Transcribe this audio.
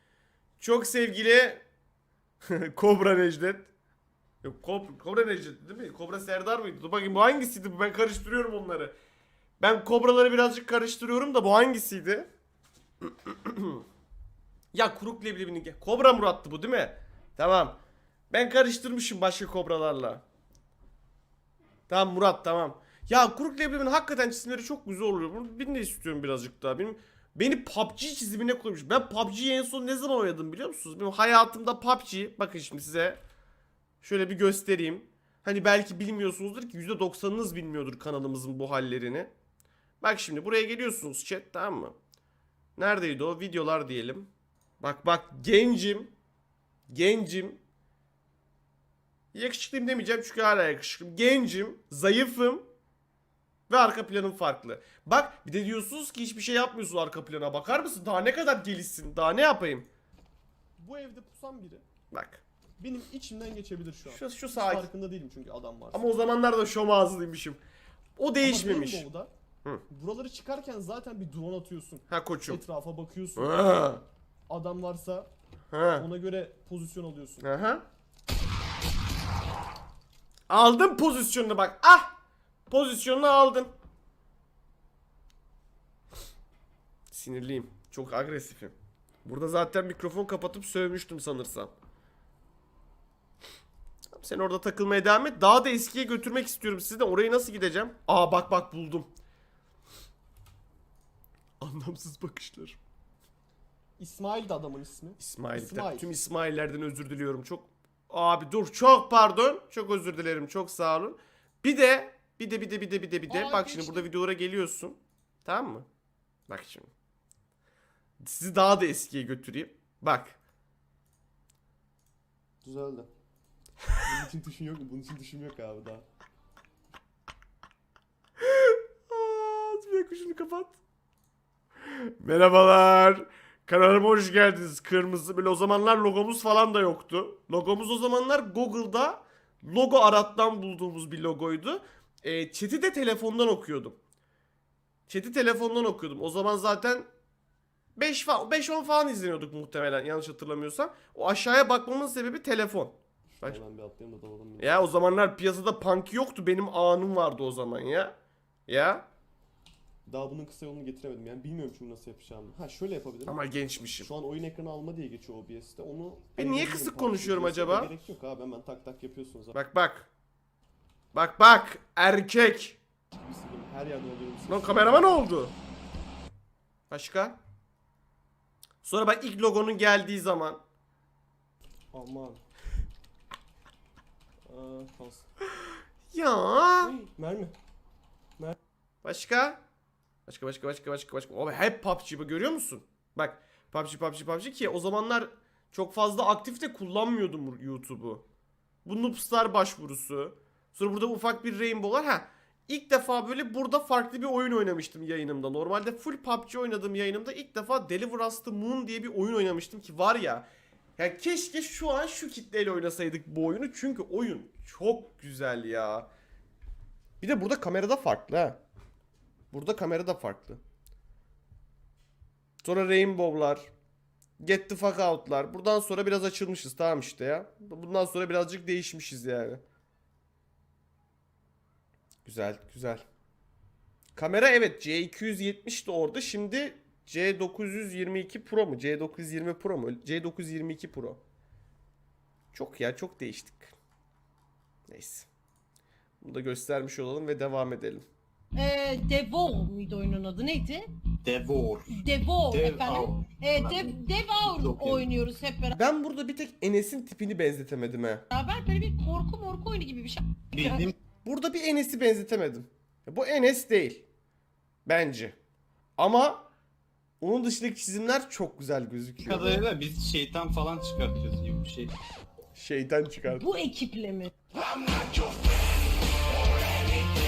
Çok sevgili Kobra Necdet. Yok Kob- Kobra Necdet değil mi? Kobra Serdar mıydı? Dur bakayım bu hangisiydi? Ben karıştırıyorum onları. Ben kobraları birazcık karıştırıyorum da bu hangisiydi? ya kuruk leblebinin Kobra Murat'tı bu değil mi? Tamam. Ben karıştırmışım başka kobralarla. Tamam Murat tamam. Ya kuruk leblebinin hakikaten çizimleri çok güzel oluyor. Bunu ben de istiyorum birazcık daha. Benim Beni PUBG çizimine koymuş. Ben PUBG'yi en son ne zaman oynadım biliyor musunuz? Benim hayatımda PUBG. Bakın şimdi size şöyle bir göstereyim. Hani belki bilmiyorsunuzdur ki %90'ınız bilmiyordur kanalımızın bu hallerini. Bak şimdi buraya geliyorsunuz chat tamam mı? Neredeydi o? Videolar diyelim. Bak bak gencim. Gencim. Yakışıklıyım demeyeceğim çünkü hala yakışıklıyım. Gencim. Zayıfım. Ve arka planım farklı. Bak bir de diyorsunuz ki hiçbir şey yapmıyorsun arka plana. Bakar mısın? Daha ne kadar gelişsin? Daha ne yapayım? Bu evde pusan biri Bak. benim içimden geçebilir şu an. Şu, şu Hiç sağ. farkında değilim çünkü adam var. Ama o zamanlar da şom ağzıymışım. O değişmemiş. Ama Rainbow'da Hı. buraları çıkarken zaten bir drone atıyorsun. Ha koçum. Etrafa bakıyorsun. Ha. Adam varsa Ha. ona göre pozisyon alıyorsun. Aha. Aldım pozisyonunu bak. Ah! Pozisyonunu aldın. Sinirliyim. Çok agresifim. Burada zaten mikrofon kapatıp sövmüştüm sanırsam. Sen orada takılmaya devam et. Daha da eskiye götürmek istiyorum sizi de. Oraya nasıl gideceğim? Aa bak bak buldum. Anlamsız bakışlar. İsmail de adamın ismi. İsmail. İsmail. Tüm İsmail'lerden özür diliyorum. Çok Abi dur çok pardon. Çok özür dilerim. Çok sağ olun. Bir de bir de bir de bir de bir de bir de Aa, bak şimdi geçti. burada videolara geliyorsun. Tamam mı? Bak şimdi. Sizi daha da eskiye götüreyim. Bak. Düzeldi. Bunun için tuşun yok mu? Bunun için tuşum yok abi daha. Aa, bir dakika şunu kapat. Merhabalar. Kanalıma hoş geldiniz. Kırmızı böyle o zamanlar logomuz falan da yoktu. Logomuz o zamanlar Google'da logo arattan bulduğumuz bir logoydu. E, chat'i de telefondan okuyordum. Chat'i telefondan okuyordum. O zaman zaten 5 falan 5-10 falan izleniyorduk muhtemelen yanlış hatırlamıyorsam. O aşağıya bakmamın sebebi telefon. Bak- Şuradan bir da dalalım. Ya o zamanlar piyasada punk yoktu. Benim anım vardı o zaman ya. Ya. Daha bunun kısa yolunu getiremedim yani bilmiyorum çünkü nasıl yapacağımı. Ha şöyle yapabilirim. Ama gençmişim. Şu an oyun ekranı alma diye geçiyor OBS'te. Onu Ben niye kısık konuşuyorum acaba? Gerek yok abi hemen tak tak yapıyorsunuz. Abi. Bak bak. Bak bak. Erkek. Her yerde oluyorum. Lan kameraman oldu. Başka? Sonra bak ilk logonun geldiği zaman. Aman. Aa, pas. Ya. Hey, mermi. Başka? Başka başka başka başka başka. Abi hep PUBG bu görüyor musun? Bak PUBG PUBG PUBG ki o zamanlar çok fazla aktif de kullanmıyordum YouTube'u. Bu Noobstar başvurusu. Sonra burada ufak bir Rainbow var. Ha ilk defa böyle burada farklı bir oyun oynamıştım yayınımda. Normalde full PUBG oynadığım yayınımda ilk defa Deliver the Moon diye bir oyun oynamıştım ki var ya. Ya keşke şu an şu kitleyle oynasaydık bu oyunu. Çünkü oyun çok güzel ya. Bir de burada kamerada farklı ha. Burada kamera da farklı. Sonra Rainbow'lar. Get the fuck out'lar. Buradan sonra biraz açılmışız tamam işte ya. Bundan sonra birazcık değişmişiz yani. Güzel güzel. Kamera evet C270 de orada. Şimdi C922 Pro mu? C920 Pro mu? C922 Pro. Çok ya çok değiştik. Neyse. Bunu da göstermiş olalım ve devam edelim. Ee, Devour muydu oyunun adı neydi? Devor. Devour Dev efendim. Ee, Dev, Devour oynuyoruz hep Ben burada bir tek Enes'in tipini benzetemedim he. beraber. Böyle bir korku morku oyunu gibi bir şey. Bildiğim Burada bir Enes'i benzetemedim. Bu Enes değil. Bence. Ama onun dışındaki çizimler çok güzel gözüküyor. kadarıyla biz şeytan falan çıkartıyoruz gibi bir şey. Şeytan çıkar. Bu ekiple mi?